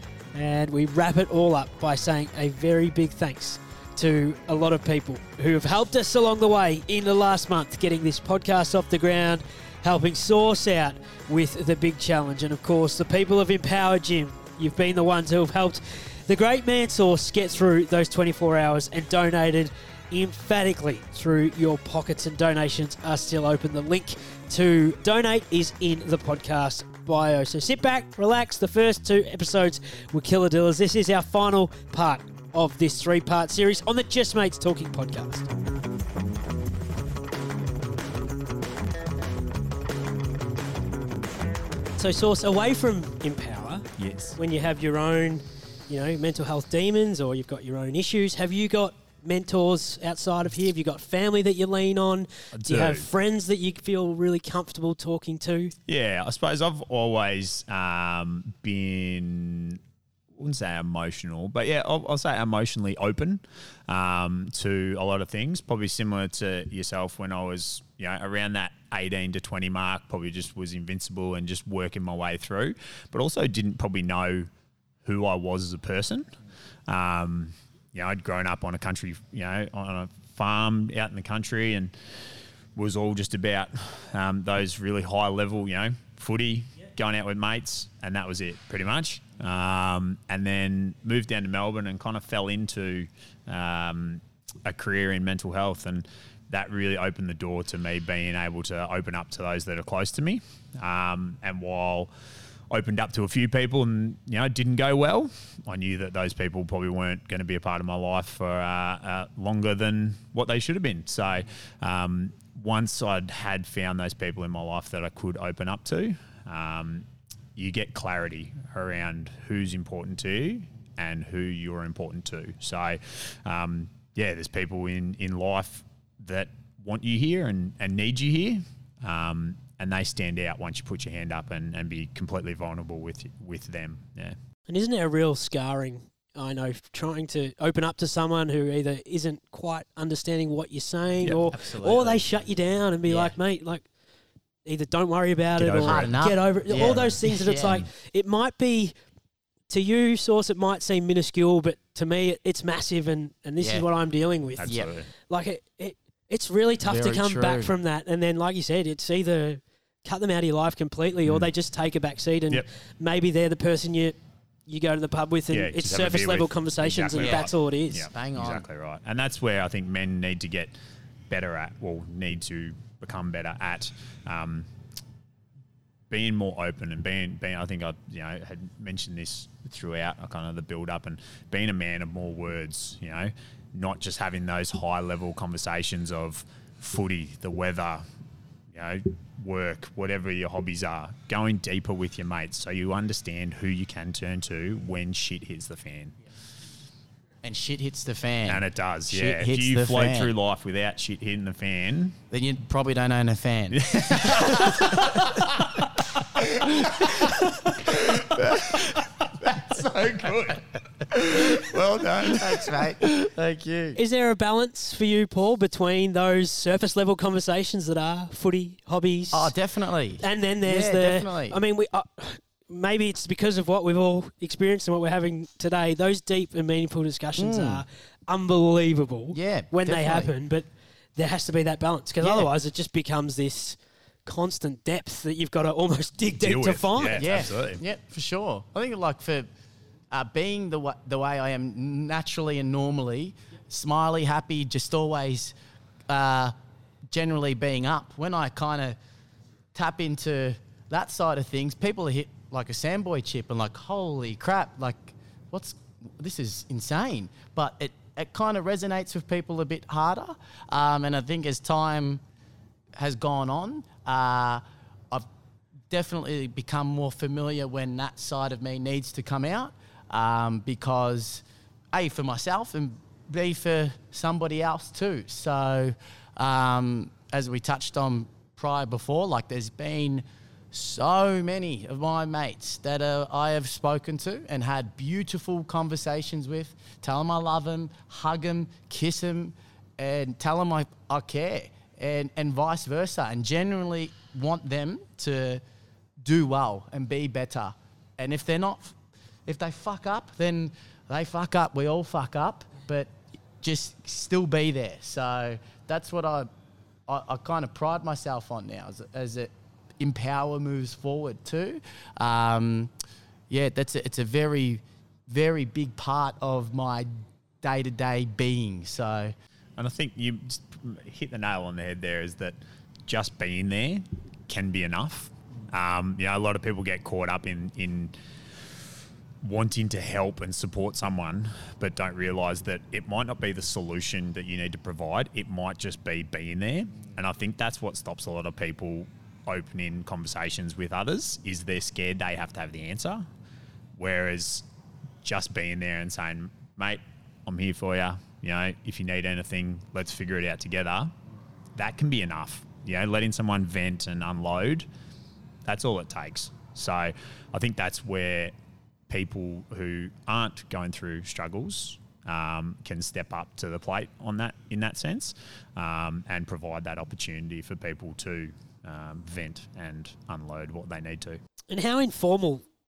And we wrap it all up by saying a very big thanks to a lot of people who have helped us along the way in the last month getting this podcast off the ground, helping Sauce out with the big challenge, and of course, the people of Empower Gym. You've been the ones who have helped the great man Sauce get through those 24 hours and donated emphatically through your pockets, and donations are still open. The link to donate is in the podcast bio. So sit back, relax. The first two episodes were killer dealers. This is our final part of this three part series on the Just Mates Talking podcast. So, Sauce, away from Empower, Yes. when you have your own, you know, mental health demons or you've got your own issues, have you got mentors outside of here? Have you got family that you lean on? I do you have friends that you feel really comfortable talking to? Yeah, I suppose I've always um, been, wouldn't say emotional, but yeah, I'll, I'll say emotionally open um, to a lot of things. Probably similar to yourself when I was, you know, around that 18 to 20 mark, probably just was invincible and just working my way through, but also didn't probably know who I was as a person. Um, you know, I'd grown up on a country, you know, on a farm out in the country and was all just about um, those really high level, you know, footy, going out with mates, and that was it pretty much. Um, and then moved down to Melbourne and kind of fell into um, a career in mental health, and that really opened the door to me being able to open up to those that are close to me. Um, and while opened up to a few people and you know it didn't go well i knew that those people probably weren't going to be a part of my life for uh, uh, longer than what they should have been so um, once i'd had found those people in my life that i could open up to um, you get clarity around who's important to you and who you're important to so um, yeah there's people in in life that want you here and, and need you here um, and they stand out once you put your hand up and, and be completely vulnerable with with them. Yeah. And isn't it a real scarring? I know trying to open up to someone who either isn't quite understanding what you're saying, Yep, or or they shut you down and be Yeah. like, mate, like either don't worry about Get it or it. Get over it. Yeah. All those things that it's Yeah. like it might be to you, Sauce, it might seem minuscule, but to me, it, it's massive, and and this Yeah. is what I'm dealing with. Absolutely. Like it, it it's really tough to Very come back from that, and then like you said, it's either cut them out of your life completely, or Mm. they just take a back seat, and Yep. maybe they're the person you you go to the pub with, and Yeah, it's just have a surface level with. conversations, Exactly and right. that's all it is. Yeah, Bang on. exactly right. And that's where I think men need to get better at, well, need to become better at um, being more open and being, being. I think I, you know, had mentioned this throughout, uh, kind of the build up, and being a man of more words. You know, not just having those high level conversations of footy, the weather, you know, work, whatever your hobbies are, going deeper with your mates so you understand who you can turn to when shit hits the fan. And shit hits the fan. And it does, Shit yeah. If hits you the float fan. through life without shit hitting the fan, then you probably don't own a fan. That's so good. well done. Thanks, mate. Thank you. Is there a balance for you, Paul, between those surface level conversations that are footy hobbies, Oh, definitely. and then there's yeah, the? definitely. I mean, we. Uh, Maybe it's because of what we've all experienced and what we're having today. Those deep and meaningful discussions Mm. are unbelievable Yeah, when they happen. But there has to be that balance because Yeah. otherwise it just becomes this constant depth that you've got to almost dig Deal deep to find. yeah. Yeah, absolutely. Yeah, for sure. I think like for uh, being the wa- the way I am naturally and normally, smiley, happy, just always, uh, generally being up. When I kind of tap into that side of things, people are hit like a sandboy chip and like, holy crap, like what's this is insane. But it it kind of resonates with people a bit harder. Um, and I think as time has gone on, uh, I've definitely become more familiar when that side of me needs to come out um, because a for myself and b for somebody else too. So um, as we touched on prior before, like there's been so many of my mates that uh, I have spoken to and had beautiful conversations with. Tell them I love them, hug them, kiss them, and tell them I, I care, and, and vice versa. And genuinely want them to do well and be better. And if they're not, if they fuck up, then they fuck up. We all fuck up, but just still be there. So that's what I, I, I kind of pride myself on now as, as it empower moves forward too. Um, yeah, that's a, it's a very, very big part of my day to day being. So And I think you hit the nail on the head there is that just being there can be enough. Um, you know, a lot of people get caught up in, in wanting to help and support someone, but don't realize that it might not be the solution that you need to provide. It might just be being there. And I think that's what stops a lot of people opening conversations with others is they're scared they have to have the answer. Whereas just being there and saying, mate, I'm here for you. You know, if you need anything, let's figure it out together. That can be enough. You know, letting someone vent and unload, that's all it takes. So I think that's where people who aren't going through struggles um, can step up to the plate on that in that sense um, and provide that opportunity for people to um, vent and unload what they need to. And how informal